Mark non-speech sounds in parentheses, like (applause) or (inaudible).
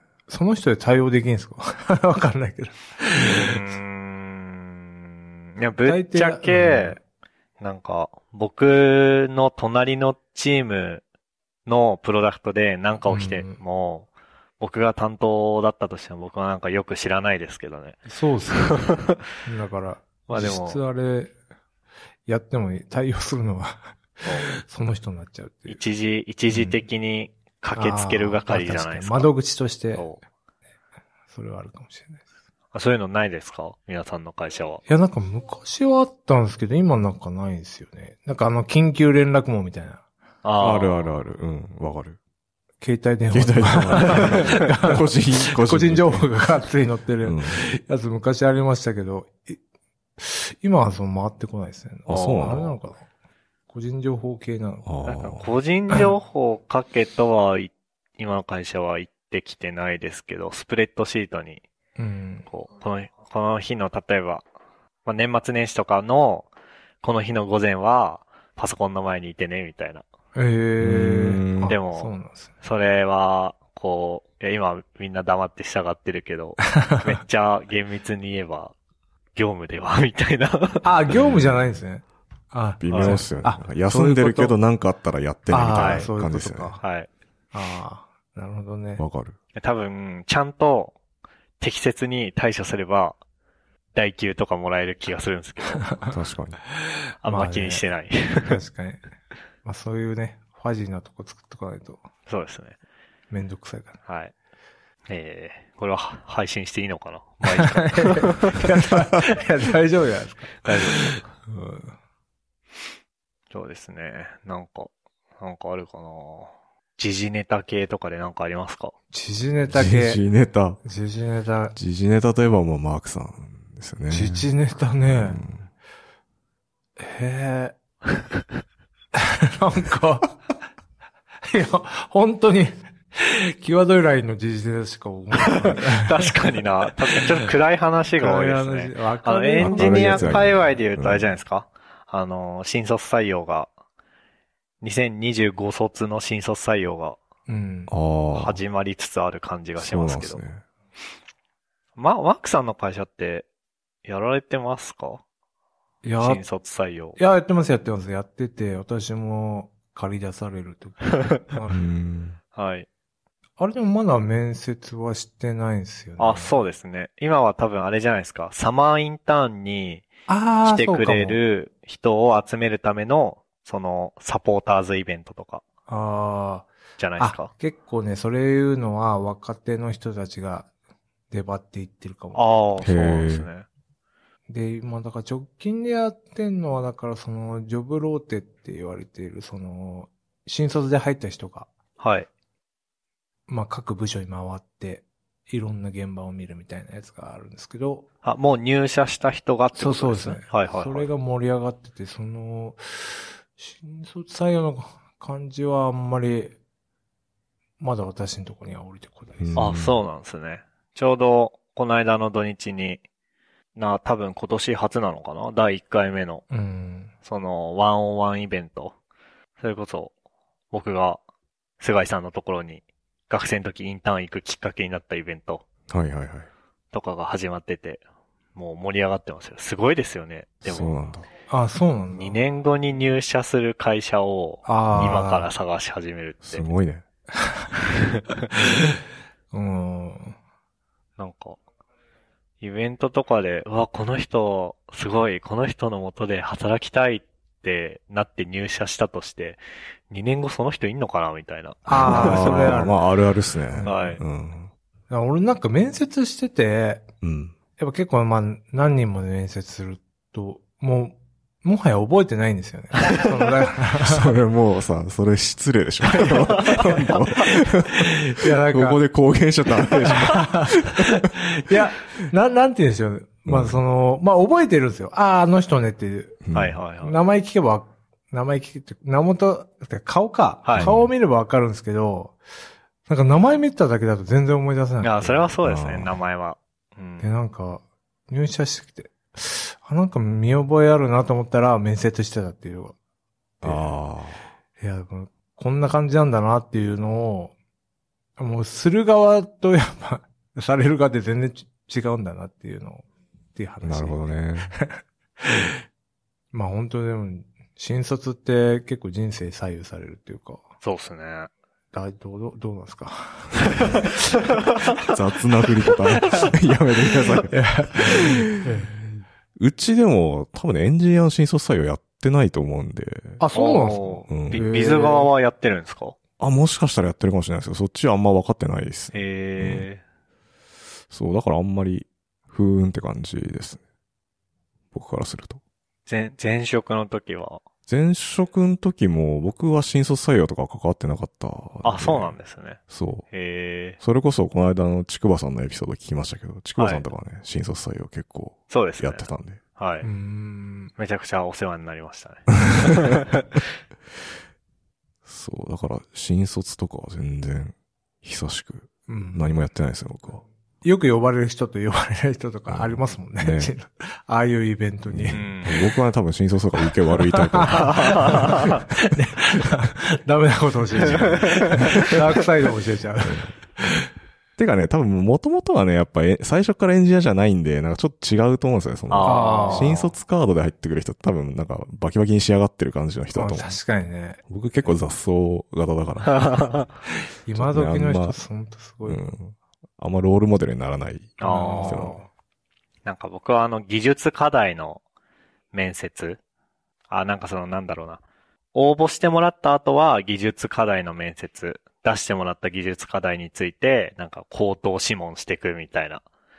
その人で対応できるんですか (laughs) わかんないけど。うーん。いや、ぶっちゃ大け、なんか、僕の隣のチームのプロダクトで何か起きてうんも、僕が担当だったとしても僕はなんかよく知らないですけどね。そうっすね。 (laughs) だから、まあでも実質あれ、やっても対応するのはその人になっちゃうっていう。一時、一時的に駆けつける係じゃないですか。あーまあ確に窓口として、そうそれはあるかもしれないです。あそういうのないですか皆さんの会社は。いや、なんか昔はあったんですけど、今なんかないんですよね。なんかあの、緊急連絡網みたいな。あーあるあるある。うん、わかる。 (laughs) 携帯電話携帯と電か。話。個人、個 (laughs) 人。個人情報ががっつり載ってうるん。やつ昔ありましたけど、い今はその回ってこないですね。あそうなのあれなのかな個人情報系なのか。なんかああ。個人情報かけとはい、今の会社は行ってきてないですけど、スプレッドシートに、うん。こう、この、この日の、例えば、まあ、年末年始とかの、この日の午前は、パソコンの前にいてね、みたいな。ええんあでもそうなんですね。それは、こう、いや今みんな黙って従ってるけど、めっちゃ厳密に言えば、業務では、み (laughs) たいな。あ、業務じゃないんですね。あ、微妙っすよね。あなんか休んでるけそうど何かあったらやってねみあたあ、いそういなう感こじでとすよね。か。はい。ああ、なるほどね。わかる。多分、ちゃんと、適切に対処すれば、代給とかもらえる気がするんですけど、確かに。あんま気にしてない。確かに。まあそういうね、ファジーなとこ作っとかないと (laughs) そうですね。めんどくさい (laughs) かはい。えー、これは配信していいのかな毎日ら。いや、大丈夫じゃないですか。 (laughs) 大丈夫。うんそうですね。なんか、なんかあるかな時事ネタ系とかでなんかありますか時事ネタ時系。事ネタ。時事ネタ。時事ネタといえばもうマークさんですよね。時事ネタうね。んへえ。 (laughs) なんか、いや、本当に、際どいラインの時事ネタしか思わない。確かにな。 (laughs) 確かにちょっと暗い話が多いです (laughs) ね。わあかの、るエよンジニア界隈で言うとあれじゃないですか。あの、新卒採用が、2025卒の新卒採用がうん。ああ。始まりつつある感じがしますけそどう。なんですね。ま、マークさんの会社って、やられてますかやっ新卒採用い。や、やってます、やってます。やってて、私も借り出される (laughs) と。あうん。はい。あれでもまだ面接はしてないんですよね。あ、そうですね。今は多分あれじゃないですか。サマーインターンにあ来ーてくれ。そうる人を集めるための、その、サポーターズイベントとか、かもじゃないあでーすかあ。。結構ね、それいうのは若手の人たちが出張っていってるかああも。、そうですね。で、今、だから直近でやってんのは、だからその、ジョブローテって言われている、その、新卒で入った人が、はい。まあ、各部署に回って、いろんな現場を見るみたいなやつがあるんですけど、あ、もう入社した人がってそこうそとうでですすねね。。はいはい、はい。それが盛り上がってて、その、新卒採用の感じはあんまり、まだ私のところには降りてこないです。うんあ、そうなんですね。ちょうど、この間の土日に、な、多分今年初なのかな第1回目の、うん。その、ワンオンワンイベント。それこそ、僕が、菅井さんのところに、学生の時インターン行くきっかけになったイベントはいはいはい。とかが始まってて、もう盛り上がってますよ。すごいですよね。でそうも、なんだ。あ、そうなんだ。 2年後に入社する会社をああ。今から探し始めるってす、ごいね。うん。なんか、イベントとかで、うわ、この人、すごい、この人の元で働きたいってなって入社したとして、2年後その人いんのかなみたいな。あ (laughs) あ、それあまる。あ、あるあるっすね。はい。うん。俺なんか面接してて、うん。やっぱ結構まあ何人も面接すると、もう、もはや覚えてないんです (laughs) よね。そのだかそれもうさ、それ失礼でしょ。こらいや、なんか、こで公言しちゃダメでし (laughs) ょ。いや、な、なんて言うんでしょうね。まあその、まあ覚えてるんですよ。ああ、あの人ねっていう。うんはいはいはい。名前聞けば、名前聞けて、名元、てか顔か、はい顔を見ればわかるんですけど、なんか名前見ただけだと全然思い出せないいや、それはそうですね、うん名前は。うんで、なんか、入社してきて、あ、なんか見覚えあるなと思ったら面接してたっていうのがあいや、このこんな感じなんだなっていうのを、もうする側とやっぱ、 (laughs) される側って全然ち違うんだなっていうのを、っていうあ。話。なるほど。ね。まあ本当でも、新卒って結構人生左右されるっていうか、そうですね。だどう、どうどうなんですか雑な振り方。 (laughs) やめてください。うちでも、多分ねエンジニアの新卒採用やってないと思うんで。あ、そうなんですかおーうんビへービズ側はやってるんですかあ、もしかしたらやってるかもしれないですけど、そっちはあんま分かってないですね。えそう、だからあんまり、ふーんって感じですね。僕からすると。ー、前、前職の時は。前職の時も、僕は新卒採用とか関わってなかった。あ、そうなんだ。ですね。そう。えー、それこそ、この間のちくばさんのエピソード聞きましたけど、ちくばさんとかはね、新卒採用結構そうですねやっ。てたんで。はいうー。ん。めちゃくちゃお世話になりましたね。そう、だから、新卒とかは全然、久しく、うん何もやってないですよ、僕は。よく呼ばれる人と呼ばれない人とかありますもんね。ね (laughs) ああいうイベントに (laughs) う。ん。僕はね、多分新卒とか受け悪いタイプだダメなこと教えち (laughs) ゃう。ダークサイド教えちゃう。てかね、多分元々はね、やっぱえ最初からエンジニアじゃないんで、なんかちょっと違うと思うんですよね、その。あーあ。(laughs) 新卒カードで入ってくる人って多分なんかバキバキに仕上がってる感じの人だと思う。確かにね。僕結構雑草型 (laughs) だから。今時のちょっとねあん人、ほまんとすごうい。ん。あんまロールモデルにならない。あーそうなんか僕はあの技術課題の面接。あ、なんかそのなんだろうな。応募してもらった後は技術課題の面接。出してもらった技術課題について、なんか口頭諮問していくみたいな